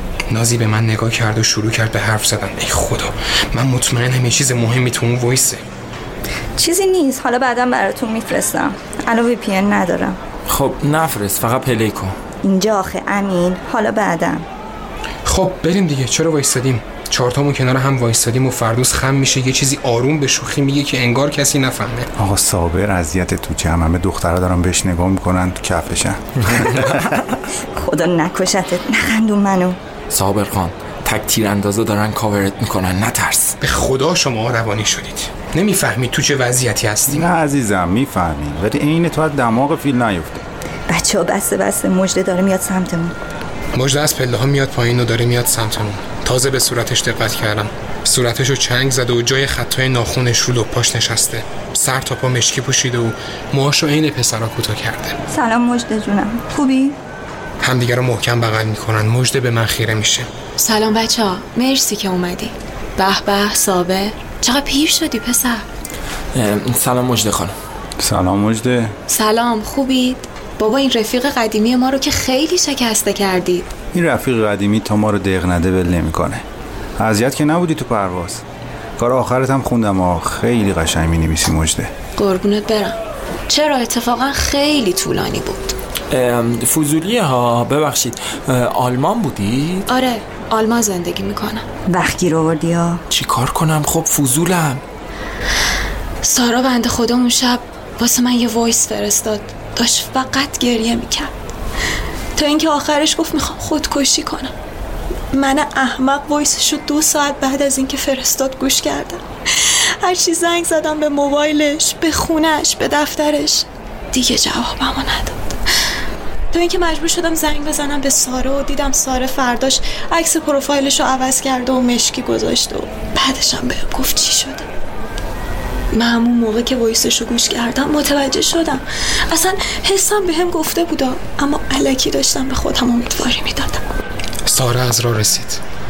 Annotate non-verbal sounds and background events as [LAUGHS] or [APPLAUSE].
نازی به من نگاه کرد و شروع کرد به حرف زدن. ای خدا من مطمئنم یه چیز مهمی تو اون وایسه. چیزی نیست. حالا بعدا براتون میفرستم. الان وی پی ندارم. خب نفرست فقط پلی کن. اینجا آخه امین. حالا بعدم خب بریم دیگه. چرا وایستادیم؟ چهارتامون کنار هم وایستادیم و فردوس خم میشه. یه چیزی آروم به شوخی میگه که انگار کسی نفهمه. آقا صابر اذیت تو جمع. همه دخترها دارن بهش نگاه می‌کنن تو کفشن. [LAUGHS] خدا نکشتت. نخندون منو. صابر خان تک تیر اندازه دارن کاورت می‌کنن. نترس. به خدا شما روانی شدید. نمی‌فهمید تو چه وضعیتی هستیم نه عزیزم می‌فهمی ولی عین تو از دماغ فیل نیفته. بچه ها بسته بسته مجده داره میاد سمتمون. مجده از پله ها میاد پایین و داره میاد سمتمون تازه به صورتش دقت کردم. صورتش رو چنگ زده و جای خطای ناخونش رو لپاش نشسته. سر تا پا مشکی پوشیده و موهاش رو عین پسرا کوتاه کرده. سلام مجده جونم. خوبی؟ همدیگه رو محکم بغل می‌کنن. مجده به من خیره میشه. سلام بچه ها مرسی که اومدی. به به صابر. چقدر پیر شدی پسر. سلام مجده خانم. سلام مجده سلام خوبید؟ بابا این رفیق قدیمی ما رو که خیلی شکسته کردید این رفیق قدیمی تا ما رو دق نده ول نمی‌کنه. اذیت که نبودی تو پرواز. کار آخرت هم خوندم آ خیلی قشنگ می نویسی مجده. قربونت برم. چرا؟ اتفاقا خیلی طولانی بود. فوزولیه ها ببخشید. آلمان بودی؟ آره آلمان زندگی می‌کنم. وقتی رو آوردی ها؟ چی کار کنم؟ خب فوزولم سارا بنده خدا اون شب واسه من یه وایس فرستاد. داشت فقط گریه می‌کرد. تا اینکه آخرش گفت می‌خوام خودکشی کنم. من احمق وایسش رو دو ساعت بعد از اینکه فرستاد گوش کردم. هرچی زنگ زدم به موبایلش به خونش به دفترش دیگه جوابمو نداد. تا اینکه مجبور شدم زنگ بزنم به ساره و دیدم ساره فرداش عکس پروفایلش رو عوض کرده و مشکی گذاشته و بعدشم بهم گفت چی شده. من همون موقع که وایسش رو گوش کردم متوجه شدم. اصلا حسم به هم گفته بودا اما علکی داشتم به خودم امیدواری می‌دادم. ساره از راه رسید.